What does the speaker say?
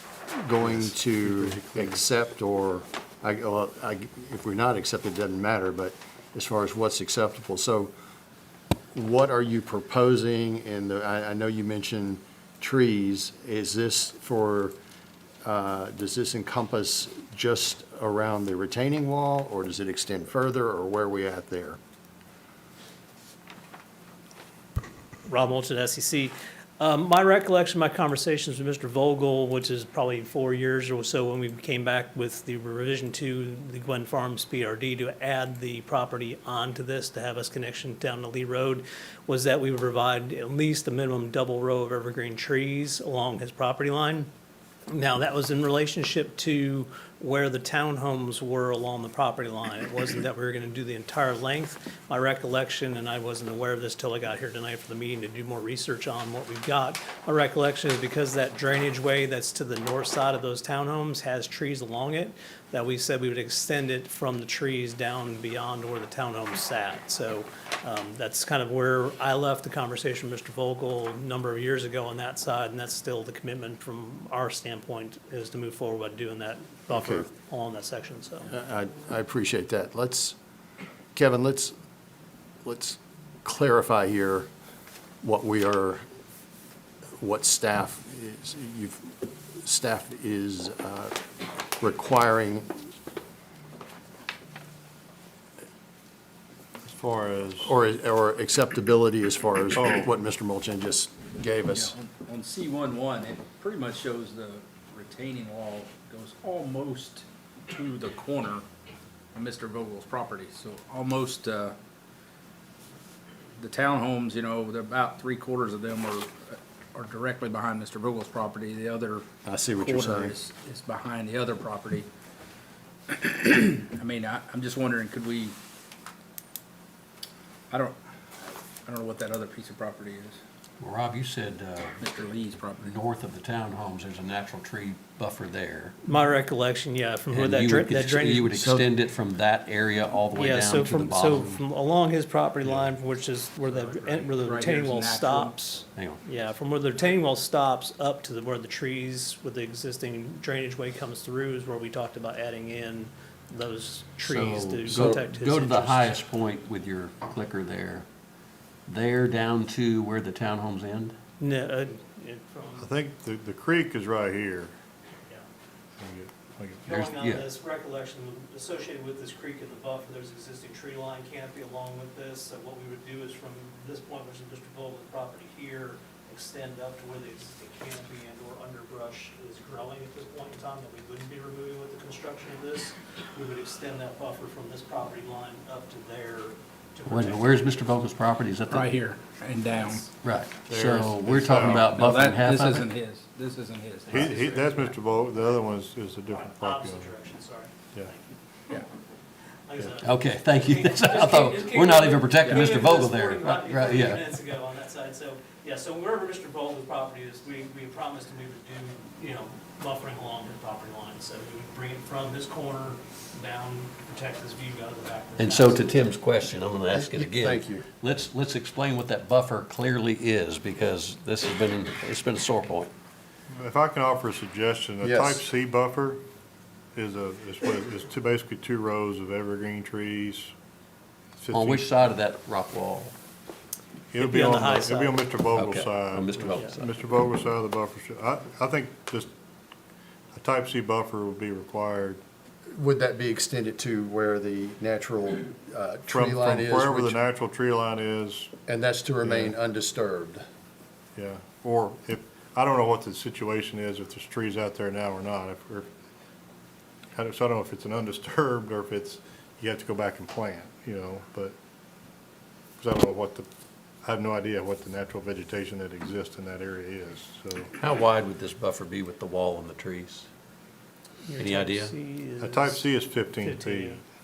going to accept or, I, well, I- if we're not accepted, it doesn't matter, but as far as what's acceptable. So what are you proposing? And the- I, I know you mentioned trees. Is this for, uh, does this encompass just around the retaining wall? Or does it extend further, or where are we at there? Rob Moulton, SEC. Um, My recollection, my conversations with Mr. Vogel, which is probably four years or so when we came back with the revision to the Gwen Farms PRD to add the property onto this to have us connection down to Lee Road, was that we would provide at least a minimum double row of evergreen trees along his property line. Now, that was in relationship to where the townhomes were along the property line. It wasn't that we were gonna do the entire length. My recollection, and I wasn't aware of this till I got here tonight for the meeting to do more research on what we've got. My recollection is because that drainage way that's to the north side of those townhomes has trees along it, that we said we would extend it from the trees down beyond where the townhomes sat. So, um, that's kind of where I left the conversation with Mr. Vogel a number of years ago on that side, and that's still the commitment from our standpoint is to move forward by doing that buffer Okay. along that section, so. I, I appreciate that. Let's, Kevin, let's, let's clarify here what we are, what staff is, you've, staff is uh, requiring As far as, or, or acceptability as far as Oh. what Mr. Mulchin just gave us. On C one one, it pretty much shows the retaining wall goes almost to the corner of Mr. Vogel's property, so almost, uh, the townhomes, you know, they're about three quarters of them are, are directly behind Mr. Vogel's property, the other I see what you're quarter saying. Is is behind the other property. I mean, I, I'm just wondering, could we, I don't, I don't know what that other piece of property is, Well, Rob, you said uh, Mr. Lee's property. north of the townhomes, there's a natural tree buffer there. My recollection, yeah, from where and that you dra- would that ex- You would drainage. extend it from that area all the way Yeah, down to so the from, so bottom. from along his property line, which is where the, where the Right retaining here's wall natural. stops. Hang on. Yeah, from where the retaining wall stops up to the, where the trees with the existing drainage way comes through is where we talked about adding in those trees So to go- protect his Go to the interests. highest point with your clicker there. There down to where the townhomes end? No, uh, it- I from think the, the creek is right here. yeah. Let me get- let me get- There's- Going on yeah. this recollection associated with this creek in the buffer, there's existing tree line canopy along with this. So what we would do is from this point, which is Mr. Vogel's property here, extend up to where the existing canopy and or underbrush is growing at this point in time that we wouldn't be removing with the construction of this. We would extend that buffer from this property line up to there to Wait a protect. minute, Where's Mr. Vogel's property? Is that the? Right here and down. Right. So There's- we're talking about uh, No, buffering that, half this of isn't it? his, this isn't his. He, he, that's Mr. Bo, the other one is, is a different property Opposite owner. direction, sorry. Yeah. Yeah. Like I said, Okay, thank you. That's what I Just came- thought. just came We're not in- even protecting came Mr. in Vogel this there. morning, about Right, right, 15 yeah. Minutes ago on that side, so, yeah, so wherever Mr. Vogel's property is, we, we promised him we would do, you know, buffering along his property line, so we would bring it from this corner down, protect this view out of the back. of the And so house. to Tim's question, I'm gonna ask it again. Thank you. Let's, let's explain what that buffer clearly is, because this has been, it's been a sore point. If I can offer a suggestion, a Yes. type C buffer is a, is what, is two, basically two rows of evergreen trees. On 15 which side of that rock wall? It'll be on, the high the- it'll be on side. Mr. Vogel's Okay, side. on Mr. Vogel's side. Mr. Vogel's side of the buffer, should- I, I think just a type C buffer would be required Would that be extended to where the natural uh, from, tree from line is? wherever the which- natural tree line is, And that's to remain undisturbed? yeah. Or if, I don't know what the situation is, if there's trees out there now or not, if, or, I don't, so I don't know if it's an undisturbed or if it's, you have to go back and plant, you know, but, cause I don't know what the, I have no idea what the natural vegetation that exists in that area is, so. How wide would this buffer be with the wall and the trees? Your Any type idea? C A type is- C is fifteen 15. feet.